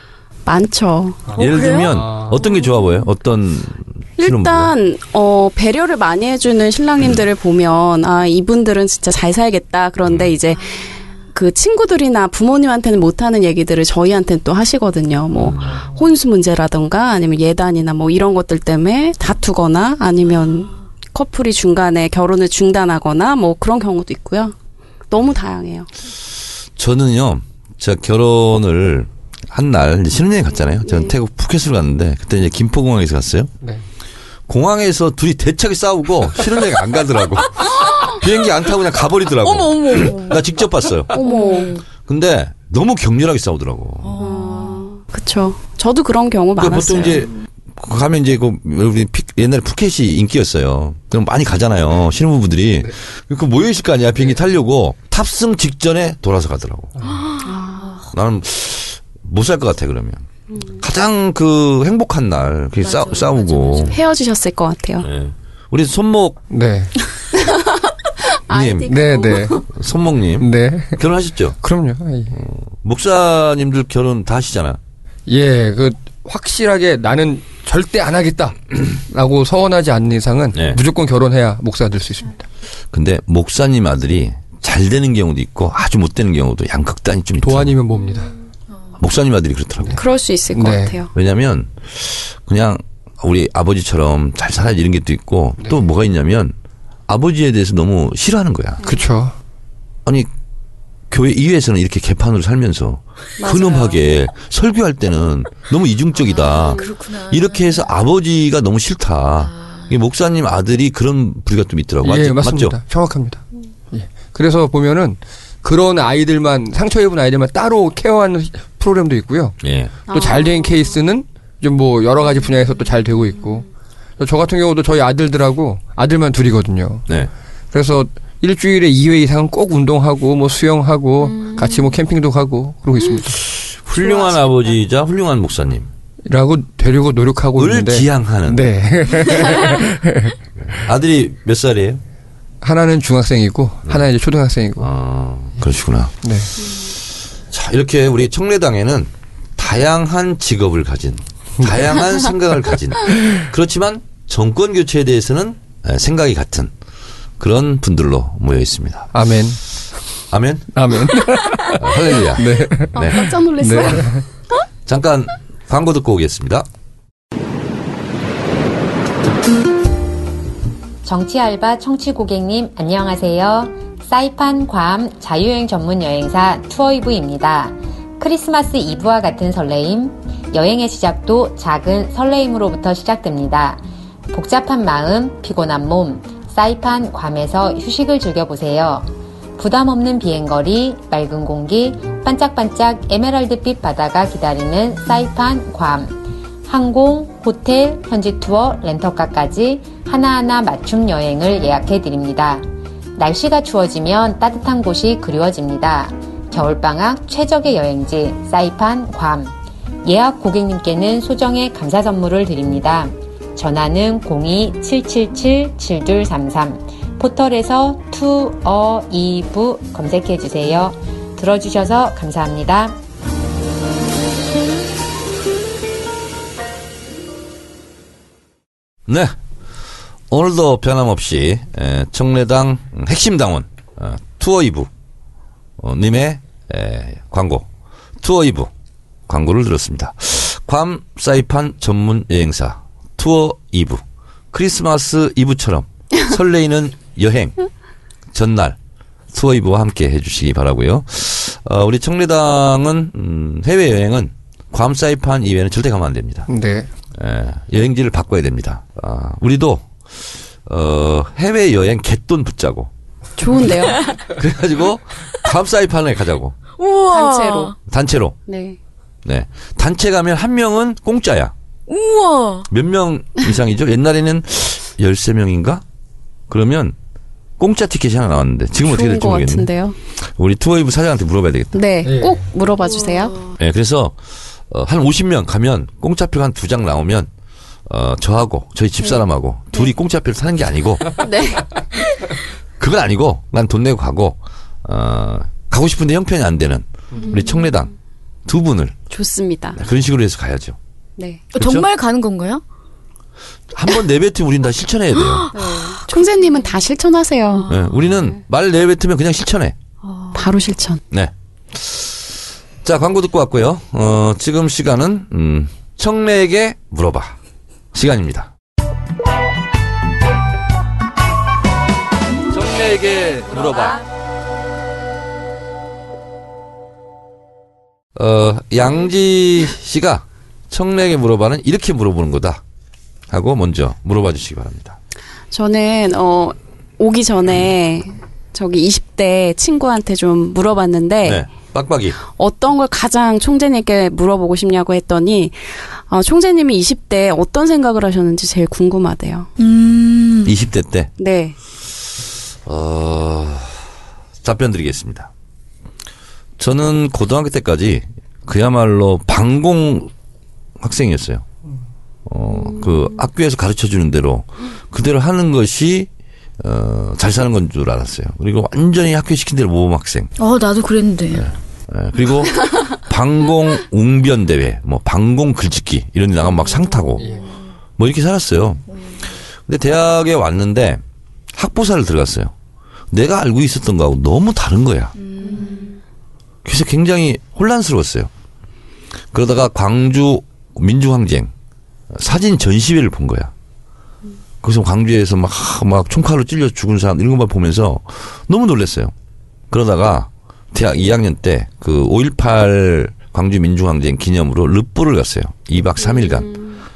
많죠. 예를 그래요? 들면 아. 어떤 게 좋아 보여요? 어떤? 일단 어 배려를 많이 해주는 신랑님들을 보면 아 이분들은 진짜 잘 살겠다. 그런데 이제 그 친구들이나 부모님한테는 못하는 얘기들을 저희한테는 또 하시거든요. 뭐 혼수 문제라던가 아니면 예단이나 뭐 이런 것들 때문에 다투거나 아니면 커플이 중간에 결혼을 중단하거나 뭐 그런 경우도 있고요. 너무 다양해요. 저는요, 제가 결혼을 한 날 신혼여행 갔잖아요. 저는 네. 태국 푸켓으로 갔는데 그때 이제 김포공항에서 갔어요. 네. 공항에서 둘이 대차게 싸우고 신혼여행 안 가더라고. 비행기 안 타고 그냥 가버리더라고. 어머, 어머. 나 직접 봤어요. 어머. 근데 너무 격렬하게 싸우더라고. 어, 그쵸. 저도 그런 경우 그러니까 많았어요. 보통 이제 가면 이제 그 우리 피- 옛날에 푸켓이 인기였어요. 그럼 많이 가잖아요. 신혼부부들이 그 모여 있을 거 아니야 비행기 타려고 탑승 직전에 돌아서 가더라고. 나는 못 살 것 같아 그러면. 가장 그 행복한 날 그렇게 싸, 싸우고. 헤어지셨을 것 같아요. 예. 우리 손목 네. 님, 네, 네. 손목님 네. 결혼하셨죠? 그럼요. 목사님들 결혼 다 하시잖아. 예, 그 확실하게 나는 절대 안 하겠다라고 서원하지 않는 이상은 네. 무조건 결혼해야 목사가 될 수 있습니다. 근데 목사님 아들이 잘 되는 경우도 있고 아주 못 되는 경우도 양극단이 좀 있더라고. 도안이면 뭡니다. 목사님 아들이 그렇더라고. 그럴 수 있을 것 네. 같아요. 왜냐면 그냥 우리 아버지처럼 잘 살아야 이런 게 또 있고 네. 또 뭐가 있냐면 아버지에 대해서 너무 싫어하는 거야. 그렇죠. 아니 교회 이외에서는 이렇게 개판으로 살면서 근엄하게 설교할 때는 너무 이중적이다. 그렇구나. 이렇게 해서 아버지가 너무 싫다. 이게 목사님 아들이 그런 부류가 좀 있더라고. 예, 맞죠? 맞습니다. 맞죠? 정확합니다. 예. 그래서 보면은 그런 아이들만 상처 입은 아이들만 따로 케어하는 프로그램도 있고요. 예. 또 잘된 케이스는 좀 뭐 여러 가지 분야에서 또 잘 되고 있고. 저 같은 경우도 저희 아들들하고 아들만 둘이거든요. 네. 그래서 일주일에 2회 이상은 꼭 운동하고 뭐 수영하고 음. 같이 뭐 캠핑도 가고 그러고 있습니다. 훌륭한 아버지이자 훌륭한 목사님. 라고 되려고 노력하고 을 있는데 지향하는. 네. 아들이 몇 살이에요? 하나는 중학생이고 하나는 이제 초등학생이고. 아, 그러시구나. 네. 자, 이렇게 우리 청래당에는 다양한 직업을 가진, 다양한 생각을 가진, 그렇지만 정권 교체에 대해서는 에, 생각이 같은 그런 분들로 모여 있습니다. 아멘. 아멘. 아멘. 아, 할렐루야. 네. 아, 네. 깜짝 놀랐어요. 네. 잠깐 광고 듣고 오겠습니다. 정치 알바 청취 고객님 안녕하세요. 사이판 괌 자유여행 전문 여행사 투어이브입니다. 크리스마스 이브와 같은 설레임, 여행의 시작도 작은 설레임으로부터 시작됩니다. 복잡한 마음, 피곤한 몸, 사이판 괌에서 휴식을 즐겨보세요. 부담 없는 비행거리, 맑은 공기, 반짝반짝 에메랄드빛 바다가 기다리는 사이판 괌. 항공, 호텔, 현지 투어, 렌터카까지 하나하나 맞춤 여행을 예약해 드립니다. 날씨가 추워지면 따뜻한 곳이 그리워집니다. 겨울방학 최적의 여행지 사이판 괌. 예약 고객님께는 소정의 감사 선물을 드립니다. 전화는 02-777-7233 포털에서 투어 이브 검색해 주세요. 들어주셔서 감사합니다. 네. 오늘도 변함없이 에, 청래당 핵심 당원 어, 투어 이부 어, 님의 에, 광고 투어 이부 광고를 들었습니다. 괌 사이판 전문 여행사 투어 이부 크리스마스 이브처럼 설레이는 여행 전날 투어 이브와 함께 해주시기 바라고요. 어, 우리 청래당은 음, 해외 여행은 괌 사이판 이외에는 절대 가면 안 됩니다. 네. 예, 여행지를 바꿔야 됩니다. 아, 우리도 어, 해외 여행 갯돈 붙자고 좋은데요. 그래가지고 괌 사이판에 가자고 우와. 단체로. 단체로. 네. 네, 단체 가면 한 명은 공짜야. 우와. 몇 명 이상이죠? 옛날에는 13명인가? 그러면 공짜 티켓이 하나 나왔는데 지금 어떻게 될지 것 모르겠네. 같은데요. 우리 투어이브 사장한테 물어봐야 되겠다. 네. 예. 꼭 물어봐 주세요. 예, 그래서 어, 한 50명 가면 공짜표 한 두 장 나오면 어, 저하고 저희 집사람하고 둘이 공짜표를 타는 게 아니고 네. 그건 아니고 난 돈 내고 가고 어, 가고 싶은데 형편이 안 되는 우리 청래당 두 분을 좋습니다. 그런 식으로 해서 가야죠. 네. 그렇죠? 정말 가는 건가요? 한 번 내뱉으면 우린 다 실천해야 돼요. 총재님은 다 실천하세요. 예, 우리는 말 내뱉으면 그냥 실천해. 바로 실천. 네. 자, 광고 듣고 왔고요. 어, 지금 시간은 음, 청래에게 물어봐 시간입니다. 청래에게 물어봐. 어, 양지 씨가 청래에게 물어봐는 이렇게 물어보는 거다. 하고 먼저 물어봐 주시기 바랍니다. 저는 어 오기 전에 저기 20대 친구한테 좀 물어봤는데 네. 빡빡이. 어떤 걸 가장 총재님께 물어보고 싶냐고 했더니 어, 총재님이 20대 어떤 생각을 하셨는지 제일 궁금하대요. 음. 20대 때. 네. 어, 답변 드리겠습니다. 저는 고등학교 때까지 그야말로 방공 학생이었어요. 어, 그 학교에서 가르쳐 주는 대로 그대로 하는 것이 어, 잘 사는 건 줄 알았어요. 그리고 완전히 학교 시킨 대로 모범 학생. 어, 나도 그랬는데. 예, 그리고 방공 웅변 대회, 뭐 방공 글짓기 이런 데 나가면 막상 타고 뭐 이렇게 살았어요. 근데 대학에 왔는데 학부사를 들어갔어요. 내가 알고 있었던 거하고 너무 다른 거야. 그래서 굉장히 혼란스러웠어요. 그러다가 광주 민주항쟁 사진 전시회를 본 거야. 거기서 광주에서 막, 막 총칼로 찔려 죽은 사람 이런 것만 보면서 너무 놀랐어요. 그러다가 대학 2학년 때 그 5.18 광주 민주항쟁 기념으로 르뽀를 갔어요. 2박 3일간.